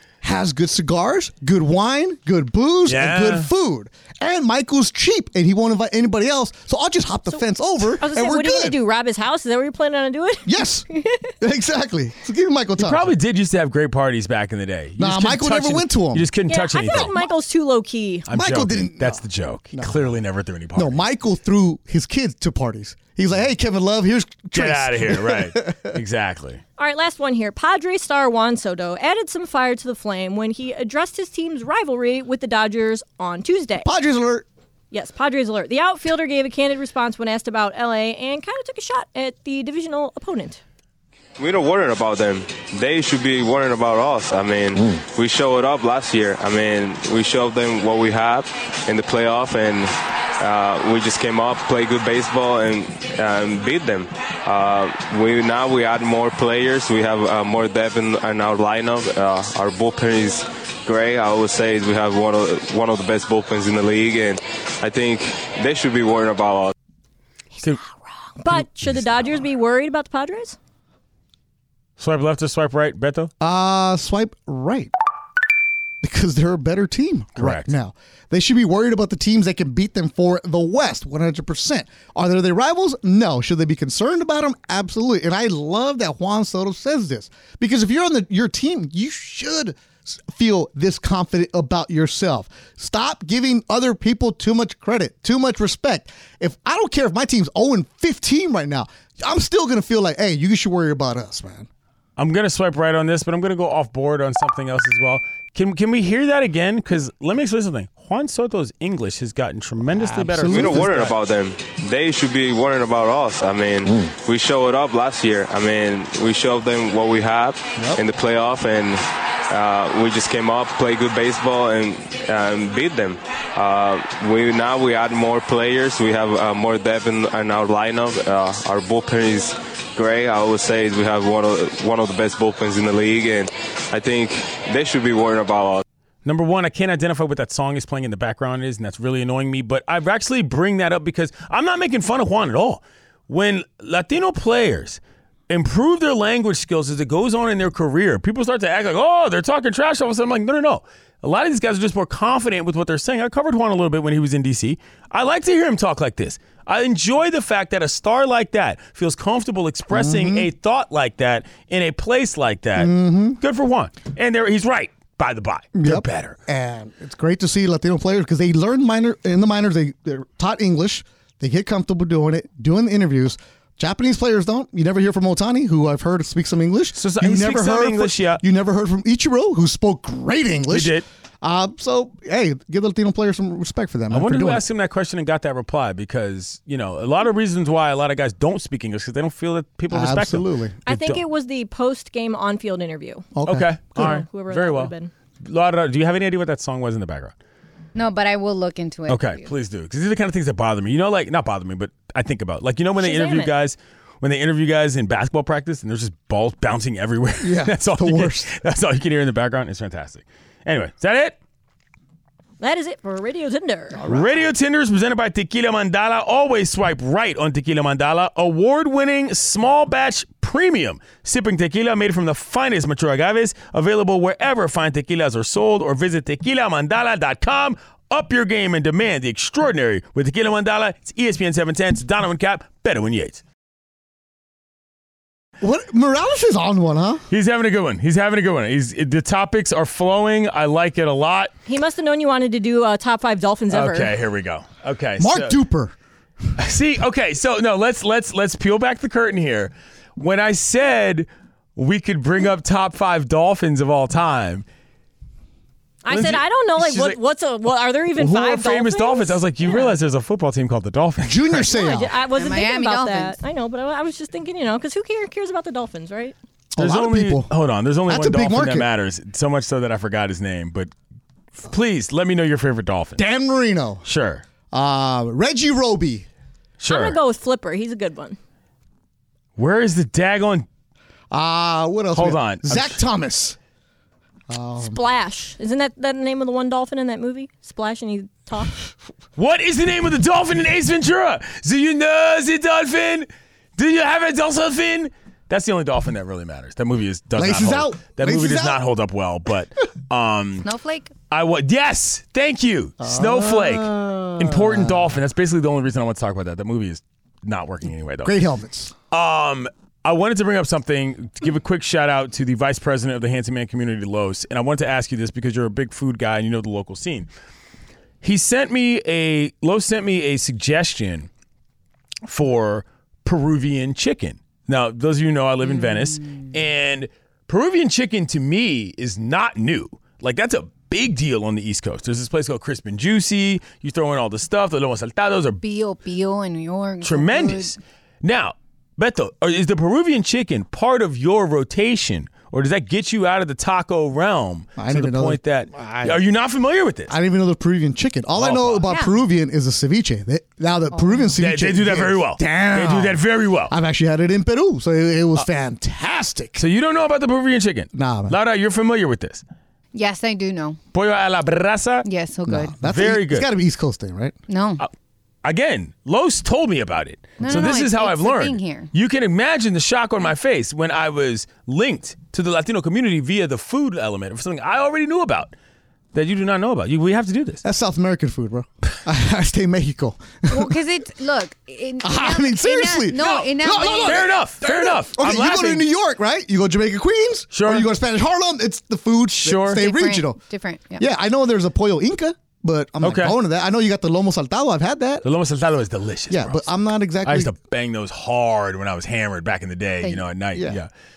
has good cigars, good wine, good booze, Yeah. and good food. And Michael's cheap, and he won't invite anybody else, so I'll just hop the fence over, I was and gonna say, what are we're you good. gonna do? Rob his house? Is that what you're planning on doing? Yes, exactly. So give me Michael Thompson. Probably did used to have great parties back in the day. You Nah, just couldn't Michael touch never went to 'em. You just couldn't Yeah, I touch feel anything. like Michael's too low key. I'm Michael joking. didn't- That's the joke. He clearly never threw any parties. No, Michael threw his kids to parties. He's like, "Hey, Kevin Love, here's Get Trace. out of here. Right. exactly. All right, last one here. Padre star Juan Soto added some fire to the flame when he addressed his team's rivalry with the Dodgers on Tuesday. Padres alert." Yes, Padres alert. The outfielder gave a candid response when asked about LA and kind of took a shot at the divisional opponent. We don't worry about them. They should be worrying about us. I mean, we showed up last year. I mean, we showed them what we have in the playoff, and uh, we just came up, played good baseball, and um, beat them. Uh, we now we add more players. We have uh, more depth in, in our lineup. Uh, our bullpen is great. I would say we have one of one of the best bullpens in the league, and I think they should be worrying about us. So, But should the Dodgers be worried about the Padres? swipe left or swipe right, Beto? Uh, swipe right. Because they're a better team Correct. right now. They should be worried about the teams that can beat them for the West 100%. Are they their rivals? No. Should they be concerned about them? Absolutely. And I love that Juan Soto says this because if you're on the, your team, you should s- feel this confident about yourself. Stop giving other people too much credit, too much respect. If I don't care if my team's 0 15 right now, I'm still going to feel like, hey, you should worry about us, man. I'm gonna swipe right on this, but I'm gonna go off board on something else as well. Can can we hear that again? Because let me explain something. Juan Soto's English has gotten tremendously Absolutely. better. We Who's don't this worry guy? about them. They should be worrying about us. I mean, we showed up last year. I mean, we showed them what we have in the playoff, and uh, we just came up, played good baseball, and um, beat them. Uh, we now we add more players. We have uh, more depth in, in our lineup. Uh, our bullpen is great. I would say we have one of one of the best bullpens in the league, and I think they should be worrying about us. Number one, I can't identify what that song is playing in the background is, and that's really annoying me. But I've actually bring that up because I'm not making fun of Juan at all. When Latino players improve their language skills as it goes on in their career, people start to act like, oh, they're talking trash all of a sudden. I'm like, no, no, no. A lot of these guys are just more confident with what they're saying. I covered Juan a little bit when he was in DC. I like to hear him talk like this. I enjoy the fact that a star like that feels comfortable expressing a thought like that in a place like that. Good for Juan. And there, he's right, by the by. They're Yep. better. And it's great to see Latino players because they learn minor in the minors. They they're taught English. They get comfortable doing it, doing the interviews. Japanese players don't. You never hear from Otani, who I've heard speaks some English. So- so- you he speaks some English, from, yeah. You never heard from Ichiro, who spoke great English. He did. Uh, so hey, give the Latino players some respect for them. I man, for wonder who doing it. asked him that question and got that reply because, you know, a lot of reasons why a lot of guys don't speak English because they don't feel that people respect Absolutely. them. I think it was the post game on field interview. Oh. Okay. okay. All right. Whoever Very that well. would've been. La- da- da- Do you have any idea what that song was in the background? No, but I will look into it. Okay, please do. Because these are the kind of things that bother me. You know, like, not bother me, but I think about. Like, you know, when they Shazam interview it. guys. When they interview guys in basketball practice and there's just balls bouncing everywhere. Yeah, that's all the you can- worst. that's all you can hear in the background. It's fantastic. Anyway, is that it? That is it for Radio Tinder. Radio Tinder is presented by Tequila Mandala. Always swipe right on Tequila Mandala, award winning small batch premium sipping tequila made from the finest mature agaves, available wherever fine tequilas are sold or visit tequilamandala.com. Up your game and demand the extraordinary with Tequila Mandala. It's E ESPN 710, Donovan Cap, Better and Yates. What Morales is on one, huh? He's having a good one. He's having a good one. He's, the topics are flowing. I like it a lot. He must have known you wanted to do uh, top five Dolphins ever. Okay, here we go. Okay. Mark so- Duper. See, okay, so no, let's let's let's peel back the curtain here. When I said we could bring up top five dolphins of all time, I Lindsay- said I don't know like she's what like, what's a what are there even who five are famous dolphins? I was like, you realize there's a football team called the Dolphins. Junior Seau. I wasn't The thinking Miami about Dolphins. that. I know, but I I was just thinking, you know, because who care- cares about the Dolphins, right? A lot only, of people. Hold on. There's only That's one a big dolphin that market. matters. So much so that I forgot his name. But f- please let me know your favorite dolphin. Dan Marino, Sure. uh, Reggie Roby. I'm Sure. gonna go with Flipper. He's a good one. Where is the daggone? Uh, what else? we Hold got? on. Zach Thomas. Um, Splash. Isn't that, that the name of the one dolphin in that movie? Splash and he talks. What is the name of the dolphin in Ace Ventura? Do you know the dolphin? Do you have a dolphin? That's the only dolphin that really matters. That movie is does Laces not hold, out. That movie Laces does not out. hold up well. But um, Snowflake. I was yes, thank you, Snowflake, Ah. important dolphin. That's basically the only reason I want to talk about that. That movie is not working anyway though. Great helmets. Um, I wanted to bring up something to give a quick shout out to the vice president of the Handsome Man community, Los, and I wanted to ask you this because you're a big food guy and you know the local scene. He sent me a Los sent me a suggestion for Peruvian chicken. Now, those of you who know I live in Venice, and Peruvian chicken to me is not new. Like that's a big deal on the East Coast. There's this place called Crisp and Juicy. You throw in all the stuff, the lomo saltados are Pio Pio in New York. So tremendous. Now, Beto, are- is the Peruvian chicken part of your rotation, or does that get you out of the taco realm I to didn't the even know point that? are you not familiar with this? I didn't even know the Peruvian chicken. All Oh, I know about Yeah. Oh. Peruvian is the ceviche. They, now the Peruvian they, ceviche. they do that very well. Damn. They do that very well. Uh, I've actually had it in Peru, so it, it was fantastic. so you don't know about the Peruvian chicken? Nah, man. Laura, you're familiar with this. good. Yes, I do know. Pollo a la brasa. Yes, so good. That's Very a- good. It's got to be East Coast thing, right? No. Again, Los told me about it. No, so no, no, this is it's- how it's I've the learned. thing here. You can imagine the shock on my face when I was linked to the Latino community via the food element of something I already knew about that you do not know about. You, we have to do this. That's South American food, bro. I, stay in Mexico. Well, because it's look. In, I in- mean, in- seriously. no, in No, no, no. Fair enough. Fair enough. Okay, I'm you laughing. go to New York, right? You go to Jamaica Queens. Sure. Or you go to Spanish Harlem. It's the food. They Sure. Stay Different, regional. different, yeah. I know there's a pollo Inca, but I'm Okay. not going to that. I know you got the lomo saltado. I've had that. the lomo saltado is delicious. Yeah, bro. but I'm not I exactly. used to bang those hard when I was hammered back in the day. You know, at night. Yeah. Yeah.